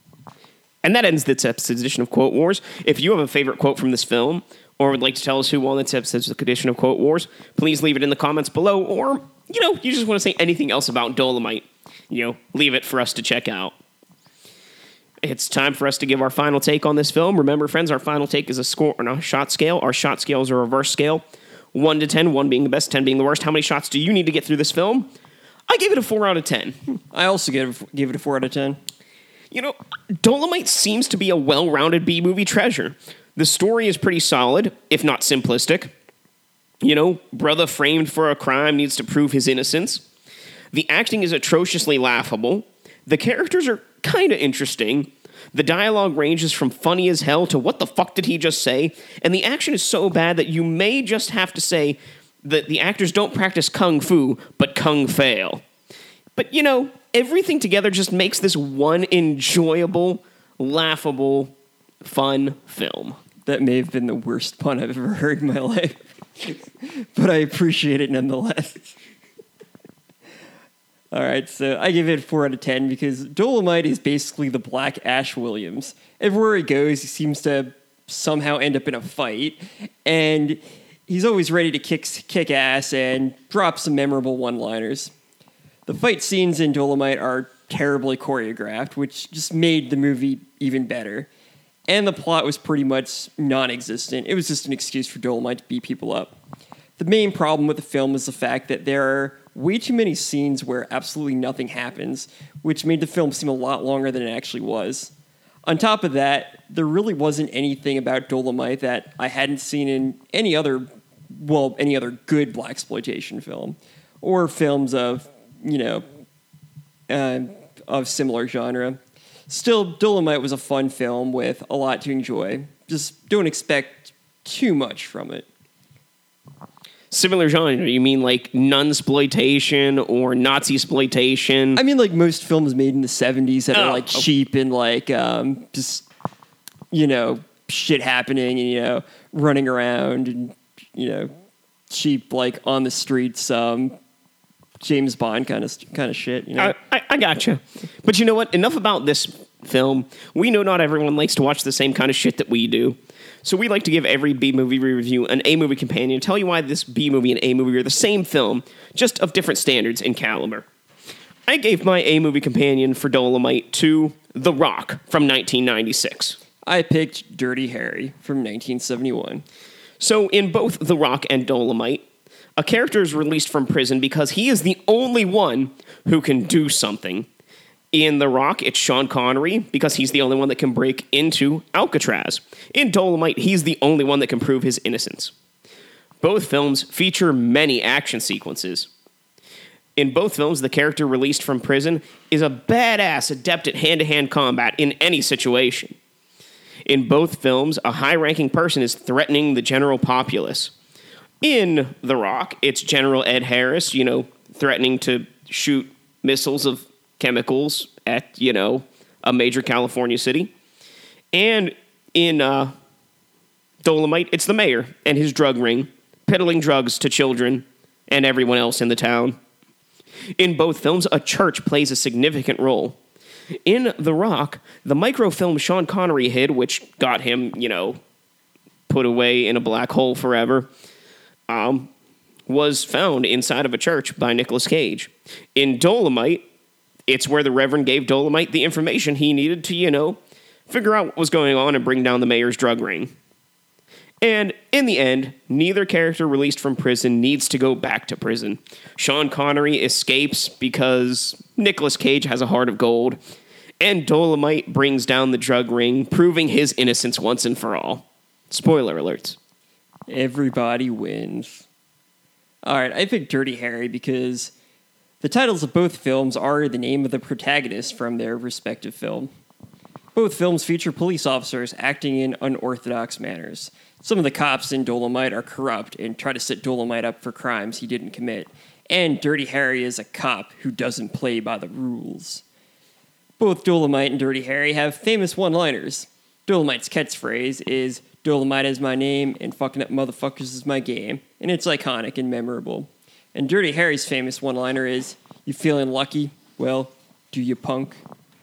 And that ends this episode's edition of Quote Wars. If you have a favorite quote from this film, or would like to tell us who won this episode's edition of Quote Wars, please leave it in the comments below. Or, you know, you just want to say anything else about Dolomite, you know, leave it for us to check out. It's time for us to give our final take on this film. Remember, friends, our final take is a score on a shot scale. Our shot scale is a reverse scale. 1 to ten, one being the best, 10 being the worst. How many shots do you need to get through this film? I give it a 4 out of 10. Hmm. I also give it, give it a four out of ten. You know, Dolomite seems to be a well rounded B movie treasure. The story is pretty solid, if not simplistic. You know, brother framed for a crime needs to prove his innocence. The acting is atrociously laughable. The characters are kind of interesting. The dialogue ranges from funny as hell to what the fuck did he just say? And the action is so bad that you may just have to say that the actors don't practice kung fu, but kung fail. But you know, everything together just makes this one enjoyable, laughable, fun film. That may have been the worst pun I've ever heard in my life, but I appreciate it nonetheless. All right, so I give it four out of ten because Dolomite is basically the Black Ash Williams. Everywhere he goes, he seems to somehow end up in a fight, and he's always ready to kick kick ass and drop some memorable one-liners. The fight scenes in Dolomite are terribly choreographed, which just made the movie even better. And the plot was pretty much non existent. It was just an excuse for Dolomite to beat people up. The main problem with the film is the fact that there are way too many scenes where absolutely nothing happens, which made the film seem a lot longer than it actually was. On top of that, there really wasn't anything about Dolomite that I hadn't seen in any other, well, any other good black exploitation film, or films of, you know, uh, of similar genre. Still, Dolomite was a fun film with a lot to enjoy. Just don't expect too much from it. Similar genre, you mean like nun-sploitation or Nazi exploitation? I mean, like most films made in the '70s that Oh, are like cheap and like um, just you know shit happening and you know running around and you know cheap, like on the streets, um, James Bond kind of kind of shit. You know, I, I, I gotcha. But you know what? Enough about this film. We know not everyone likes to watch the same kind of shit that we do. So we like to give every B movie review an A movie companion, to tell you why this B movie and A movie are the same film, just of different standards and caliber. I gave my A movie companion for Dolomite to The Rock from 1996. I picked Dirty Harry from 1971. So, in both The Rock and Dolomite, a character is released from prison because he is the only one who can do something. In The Rock, it's Sean Connery because he's the only one that can break into Alcatraz. In Dolomite, he's the only one that can prove his innocence. Both films feature many action sequences. In both films, the character released from prison is a badass adept at hand to hand combat in any situation. In both films, a high ranking person is threatening the general populace. In The Rock, it's General Ed Harris, you know, threatening to shoot missiles of chemicals at, you know, a major California city. And in uh, Dolomite, it's the mayor and his drug ring, peddling drugs to children and everyone else in the town. In both films, a church plays a significant role. In The Rock, the microfilm Sean Connery hid, which got him, you know, put away in a black hole forever, um, was found inside of a church by Nicolas Cage. In Dolomite, it's where the Reverend gave Dolomite the information he needed to, you know, figure out what was going on and bring down the mayor's drug ring. And in the end, neither character released from prison needs to go back to prison. Sean Connery escapes because Nicolas Cage has a heart of gold, and Dolomite brings down the drug ring, proving his innocence once and for all. Spoiler alerts. Everybody wins. All right, I picked Dirty Harry because the titles of both films are the name of the protagonist from their respective film. Both films feature police officers acting in unorthodox manners. Some of the cops in Dolomite are corrupt and try to set Dolomite up for crimes he didn't commit. And Dirty Harry is a cop who doesn't play by the rules. Both Dolomite and Dirty Harry have famous one liners. Dolomite's catchphrase is Dolomite is my name and fucking up motherfuckers is my game, and it's iconic and memorable. And Dirty Harry's famous one liner is You feeling lucky? Well, do you punk?